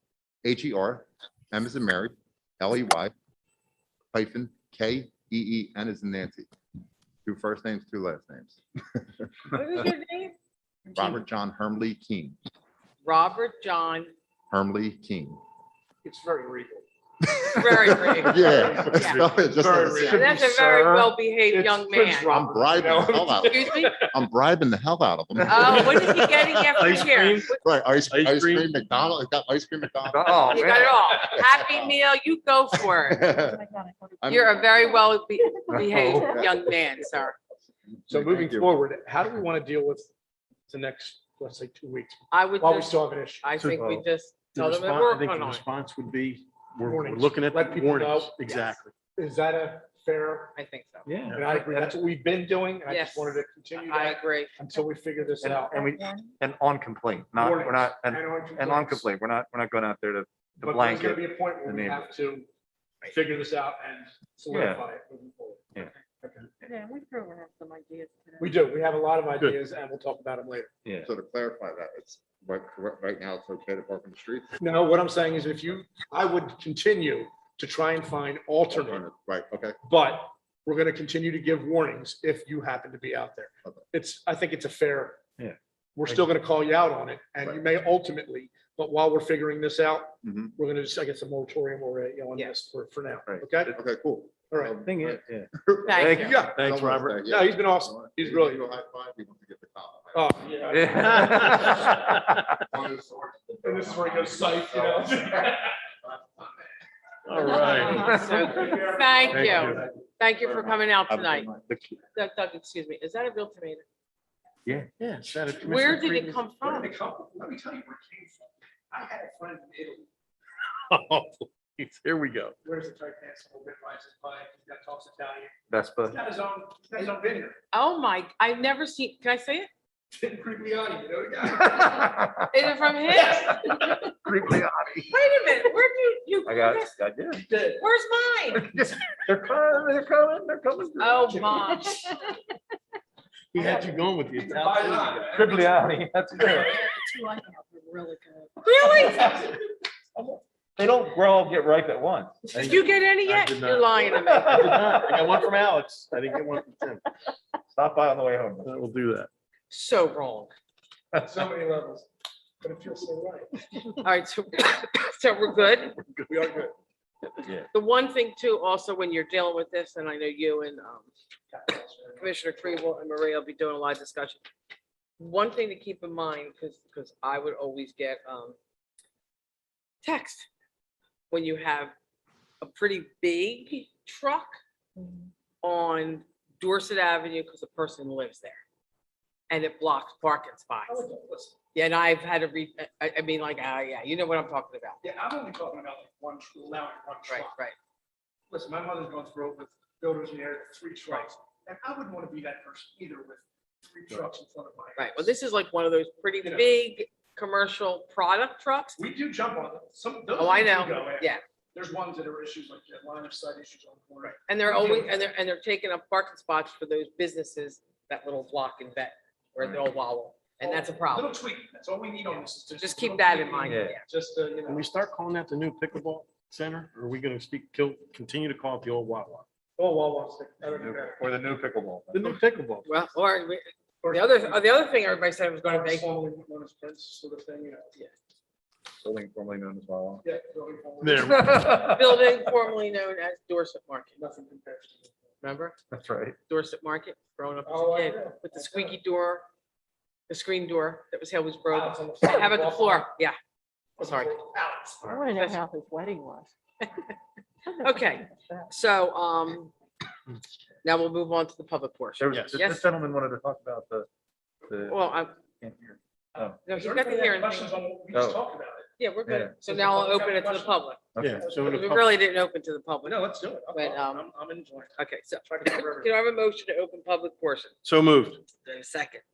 H E R, M is in Mary, L E Y, hyphen, K E E N is in Nancy. Two first names, two last names. What is your name? Robert John Hermley Keen, Robert John, Hermley Keen. It's very regal. very brave. Yeah. Yeah. Just Very as it sounds. real. That's a very Sir, well-behaved it's young Prince man. Rob- I'm bribing the hell out, of him. Excuse me? I'm bribing the hell out of them. Oh, what is he getting after Ice here? cream? Right, ice, Ice ice cream? cream McDonald's, it's got ice cream McDonald's. Oh, You got man. it all. Happy meal, you go for it. Oh I'm- You're a very well-behaved Oh. young man, sir. So Thank moving you. forward, how do we want to deal with the next, let's say, two weeks I would while we just, still have an issue? I think we Oh. just The tell them to response- I work think on the it. response would be, we're, we're Warnings. looking at Let the people warnings, know. exactly. Is that a fair? I think so. Yeah. And I agree, that's what we've been doing. and I Yes. just wanted to continue I that agree. until we figure this And- out. and we- And on complaint, not, we're not, and, and on complaint. complaint, we're not, we're not going out there to to But there's gonna blanket. be a point the where we neighbor. have to figure this out and solidify it. moving forward. Yeah. Okay. Yeah, we probably have some ideas. today. We do. We have a lot of ideas and we'll talk about them later. Yeah. So to clarify that, it's, right, right now, it's okay to park on the street? No, what I'm saying is if you, I would continue to try and find alternate, Right, okay. but we're gonna continue to give warnings if you happen to be out there. Okay. It's, I think it's a fair. Yeah. We're still gonna call you out on it and you may ultimately, but while we're figuring this out, Mhm. we're gonna just, I guess, a moratorium or, you know, on Yeah. this for, for now. Right. Okay? Okay, cool. Um, All right. Thing is, yeah. Thank you. You got it. Thanks, Robert. No, he's been awesome. He's really- High five, he wants to get the top. Oh, Yeah. And this is where he goes psych, you know? All Uh-huh. So, Thank you. Thank you for coming out Have a good tonight. The- Doug, Doug, excuse me, is that a real tomato? Yeah. Yeah. Where did it come Where from? did it come from? Let me tell you where it came from. I had a friend in Italy, Here we go. wears a tight pants, a little bit rises by, he's got talks Italian, he's Vespa. got his own, he's got his own vineyard. Oh my, I've never seen, can I say it? Tim Grigliani, you know the guy? Creepily. Is it from him? Yes. Wait a minute, where do you? I got, I did. He did. Where's mine? They're coming, they're coming, they're coming. Oh my. He had you going with the He's the buy line, Italian. man. Cribliani, that's it. Two I have are really good. Really? They don't grow up, get ripe at once. Did you get any I yet? did You're not. lying to me. I did not. I got one from Alex. I didn't get one from Tim. Stop by on the way home. We'll do that. So wrong. So many levels, but it feels so right. All right, so, so we're good. We are good. The one thing too, also, when you're dealing with this, and I know you and um, Commissioner Kribel and Maria will be doing a live discussion. One thing to keep in mind, because, because I would always get um, text when you have a pretty big truck on Dorset Avenue because the person lives there. And it blocks parking spots. I would go, listen, Yeah, And I've had to re, I, I mean, like, ah, yeah, you know what I'm talking about. Yeah, I'm only talking about like one, tr- allowing one Right, truck. right. Listen, my mother's going through it with builders in there, three trucks, and I wouldn't want to be that person either with three trucks in front of my. Right. Well, house. this is like one of those pretty You know. big commercial product trucks. We do jump on them. Some. those Oh, I things we know. go after. Yeah. There's ones that are issues like that, line of sight issues on the corner. And they're We do. always, and they're, and they're taking up parking spots for those businesses, that little block and that, where they'll wallow. And that's a problem. Little tweak. That's all we need on this. is Just a keep little that in tweak. mind. Yeah. yeah. Just, uh, you know. When we start calling that the new pickleball center, are we gonna speak, kill, continue to call it the old Wawa? Oh, Wawa's. I don't know. Or the new pickleball. The new pickleball. Well, or we- the other, the other thing everybody said was gonna make, Formerly known as Prince, sort of thing, you know. Building formerly known as Wawa. Yeah, building formerly- There. building formerly known as Dorset Market, Nothing compares to. remember? That's right. Dorset Market, growing up as Oh, a I kid, know. with the I know. squeaky door, the screen door that was always broken. Alex on the floor. How about the floor? Yeah. Sorry. Alex. I want to know how his wedding was. Okay. So, um, now we'll move on to the public portion. There was, Yes. this- Yes. this gentleman wanted to talk about the, the. Well, I, can't hear. no, Does he's got the everybody have hearing. thing. Questions on what we just Oh. talked about. Yeah, we're Yeah. good. So Does now the I'll public open have it to the questions? public. Okay. Let's So go the to We pub- really didn't open to the public. No, let's do it. I'm- But, um, I'm, I'm enjoying. it. Okay, so Try to cover everything. can I have a motion to open public portion? So moved. Is there a second?